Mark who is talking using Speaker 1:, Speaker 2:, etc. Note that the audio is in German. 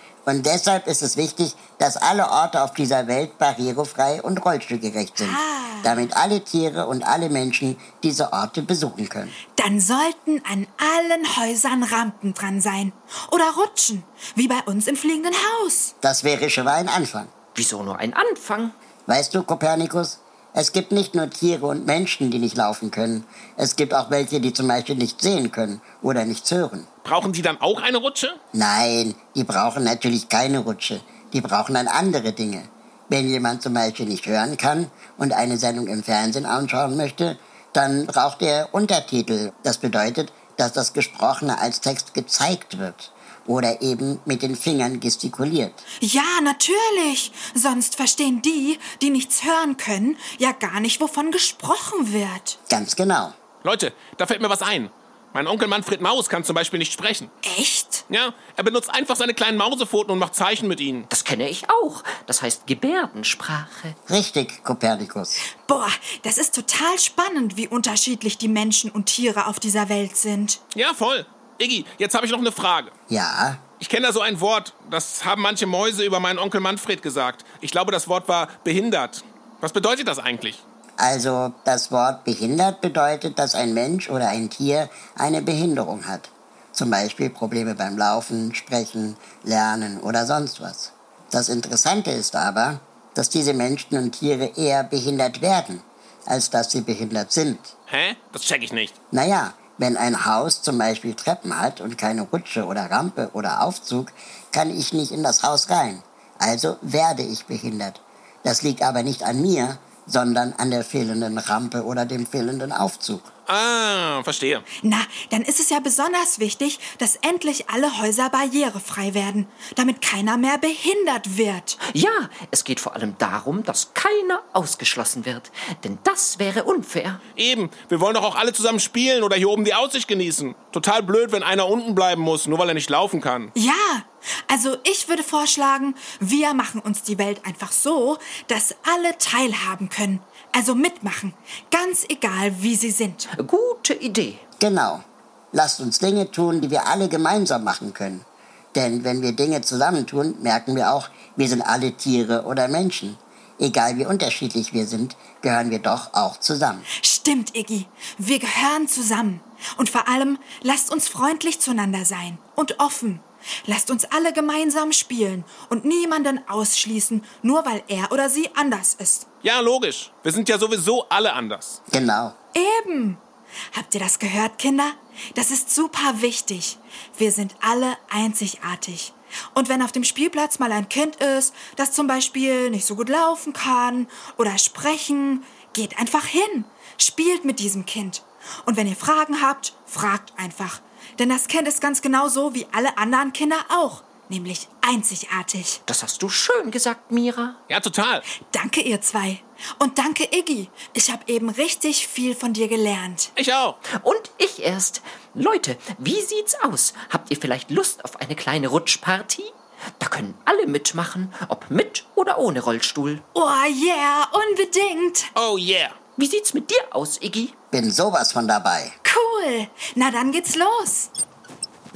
Speaker 1: Und deshalb ist es wichtig, dass alle Orte auf dieser Welt barrierefrei und rollstuhlgerecht sind,
Speaker 2: Ah.
Speaker 1: damit alle Tiere und alle Menschen diese Orte besuchen können.
Speaker 2: Dann sollten an allen Häusern Rampen dran sein. Oder Rutschen, wie bei uns im fliegenden Haus.
Speaker 1: Das wäre schon mal ein Anfang.
Speaker 3: Wieso nur ein Anfang?
Speaker 1: Weißt du, Kopernikus, es gibt nicht nur Tiere und Menschen, die nicht laufen können. Es gibt auch welche, die zum Beispiel nicht sehen können oder nichts hören.
Speaker 4: Brauchen Sie dann auch eine Rutsche?
Speaker 1: Nein, die brauchen natürlich keine Rutsche. Die brauchen dann andere Dinge. Wenn jemand zum Beispiel nicht hören kann und eine Sendung im Fernsehen anschauen möchte, dann braucht er Untertitel. Das bedeutet, dass das Gesprochene als Text gezeigt wird oder eben mit den Fingern gestikuliert.
Speaker 2: Ja, natürlich. Sonst verstehen die, die nichts hören können, ja gar nicht, wovon gesprochen wird.
Speaker 1: Ganz genau.
Speaker 4: Leute, da fällt mir was ein. Mein Onkel Manfred Maus kann zum Beispiel nicht sprechen.
Speaker 2: Echt?
Speaker 4: Ja, er benutzt einfach seine kleinen Mausefoten und macht Zeichen mit ihnen.
Speaker 3: Das kenne ich auch. Das heißt Gebärdensprache.
Speaker 1: Richtig, Kopernikus.
Speaker 2: Boah, das ist total spannend, wie unterschiedlich die Menschen und Tiere auf dieser Welt sind.
Speaker 4: Ja, voll. Iggy, jetzt habe ich noch eine Frage.
Speaker 1: Ja,
Speaker 4: Ich kenne da so ein Wort, das haben manche Mäuse über meinen Onkel Manfred gesagt. Ich glaube, das Wort war behindert. Was bedeutet das eigentlich?
Speaker 1: Also das Wort behindert bedeutet, dass ein Mensch oder ein Tier eine Behinderung hat. Zum Beispiel Probleme beim Laufen, Sprechen, Lernen oder sonst was. Das Interessante ist aber, dass diese Menschen und Tiere eher behindert werden, als dass sie behindert sind.
Speaker 4: Hä? Das check ich nicht.
Speaker 1: Naja, wenn ein Haus zum Beispiel Treppen hat und keine Rutsche oder Rampe oder Aufzug, kann ich nicht in das Haus rein. Also werde ich behindert. Das liegt aber nicht an mir, sondern an der fehlenden Rampe oder dem fehlenden Aufzug.
Speaker 4: Ah, verstehe.
Speaker 2: Na, dann ist es ja besonders wichtig, dass endlich alle Häuser barrierefrei werden, damit keiner mehr behindert wird.
Speaker 3: Ja, es geht vor allem darum, dass keiner ausgeschlossen wird. Denn das wäre unfair.
Speaker 4: Eben, wir wollen doch auch alle zusammen spielen oder hier oben die Aussicht genießen. Total blöd, wenn einer unten bleiben muss, nur weil er nicht laufen kann.
Speaker 2: Ja, also ich würde vorschlagen, wir machen uns die Welt einfach so, dass alle teilhaben können. Also mitmachen, ganz egal wie sie sind.
Speaker 3: Gute Idee.
Speaker 1: Genau. Lasst uns Dinge tun, die wir alle gemeinsam machen können. Denn wenn wir Dinge zusammentun, merken wir auch, wir sind alle Tiere oder Menschen. Egal wie unterschiedlich wir sind, gehören wir doch auch zusammen.
Speaker 2: Stimmt, Iggy, wir gehören zusammen. Und vor allem, lasst uns freundlich zueinander sein und offen. Lasst uns alle gemeinsam spielen und niemanden ausschließen, nur weil er oder sie anders ist.
Speaker 4: Ja, logisch. Wir sind ja sowieso alle anders.
Speaker 1: Genau.
Speaker 2: Eben. Habt ihr das gehört, Kinder? Das ist super wichtig. Wir sind alle einzigartig. Und wenn auf dem Spielplatz mal ein Kind ist, das zum Beispiel nicht so gut laufen kann oder sprechen, geht einfach hin. Spielt mit diesem Kind. Und wenn ihr Fragen habt, fragt einfach. Denn das Kind ist ganz genauso wie alle anderen Kinder auch, nämlich einzigartig.
Speaker 3: Das hast du schön gesagt, Mira.
Speaker 4: Ja, total.
Speaker 2: Danke, ihr zwei. Und danke, Iggy. Ich habe eben richtig viel von dir gelernt.
Speaker 4: Ich auch.
Speaker 3: Und ich erst. Leute, wie sieht's aus? Habt ihr vielleicht Lust auf eine kleine Rutschparty? Da können alle mitmachen, ob mit oder ohne Rollstuhl.
Speaker 2: Oh yeah, unbedingt.
Speaker 4: Oh yeah.
Speaker 3: Wie sieht's mit dir aus, Iggy?
Speaker 1: Bin sowas von dabei.
Speaker 2: Cool. Na dann geht's los.